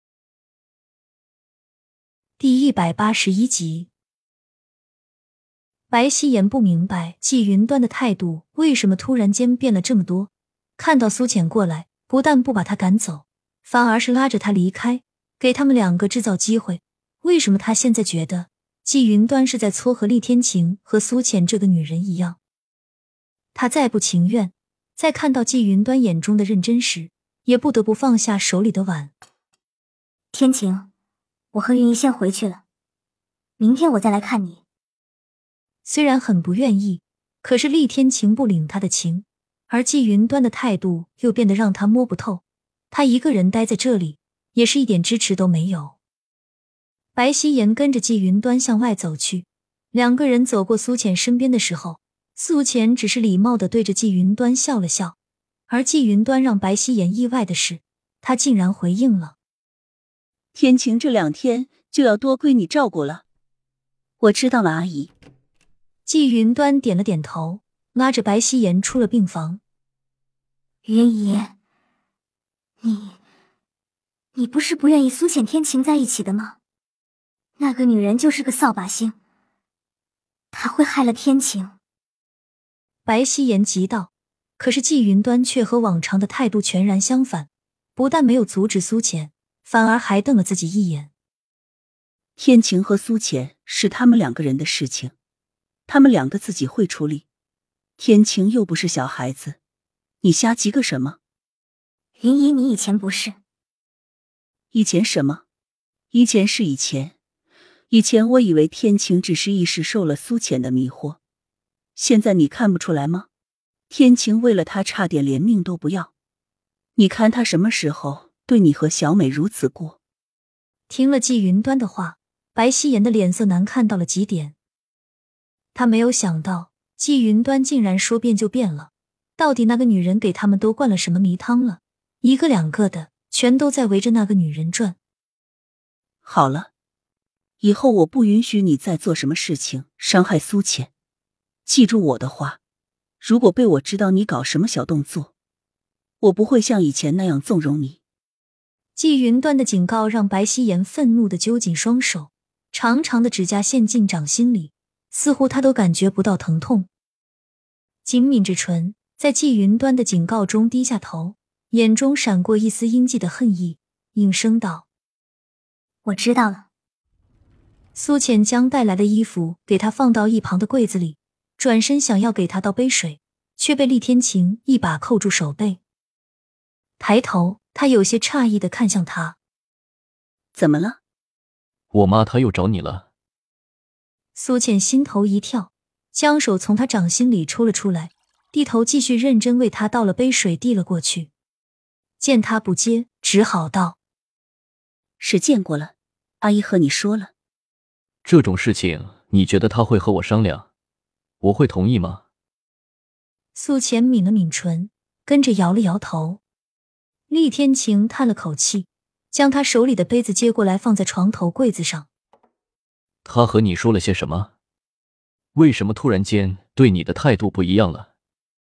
第一百八十一集，白希言不明白季云端的态度为什么突然间变了这么多。看到苏浅过来，不但不把他赶走，反而是拉着他离开，给他们两个制造机会。为什么他现在觉得？季云端是在撮合厉天晴和苏浅这个女人一样，他再不情愿，在看到季云端眼中的认真时，也不得不放下手里的碗。天晴，我和云姨先回去了，明天我再来看你。虽然很不愿意，可是厉天晴不领他的情，而季云端的态度又变得让他摸不透。他一个人待在这里，也是一点支持都没有。白希言跟着季云端向外走去，两个人走过苏浅身边的时候，苏浅只是礼貌的对着季云端笑了笑。而季云端让白希言意外的是，他竟然回应了：“天晴这两天就要多亏你照顾了。”我知道了，阿姨。季云端点了点头，拉着白希言出了病房。云姨，你，你不是不愿意苏浅天晴在一起的吗？那个女人就是个扫把星，她会害了天晴。白希言急道，可是季云端却和往常的态度全然相反，不但没有阻止苏浅，反而还瞪了自己一眼。天晴和苏浅是他们两个人的事情，他们两个自己会处理。天晴又不是小孩子，你瞎急个什么？云姨，你以前不是？以前什么？以前是以前。以前我以为天晴只是一时受了苏浅的迷惑，现在你看不出来吗？天晴为了他差点连命都不要，你看他什么时候对你和小美如此过？听了季云端的话，白希言的脸色难看到了极点。他没有想到季云端竟然说变就变了，到底那个女人给他们都灌了什么迷汤了？一个两个的，全都在围着那个女人转。好了。以后我不允许你再做什么事情伤害苏浅，记住我的话。如果被我知道你搞什么小动作，我不会像以前那样纵容你。季云端的警告让白希言愤怒的揪紧双手，长长的指甲陷进掌心里，似乎他都感觉不到疼痛。紧抿着唇，在季云端的警告中低下头，眼中闪过一丝阴寂的恨意，应声道：“我知道了。”苏浅将带来的衣服给他放到一旁的柜子里，转身想要给他倒杯水，却被厉天晴一把扣住手背。抬头，他有些诧异的看向他：“怎么了？我妈她又找你了。”苏浅心头一跳，将手从他掌心里抽了出来，低头继续认真为他倒了杯水，递了过去。见他不接，只好道：“是见过了，阿姨和你说了。”这种事情，你觉得他会和我商量？我会同意吗？苏浅抿了抿唇，跟着摇了摇头。厉天晴叹了口气，将他手里的杯子接过来，放在床头柜子上。他和你说了些什么？为什么突然间对你的态度不一样了？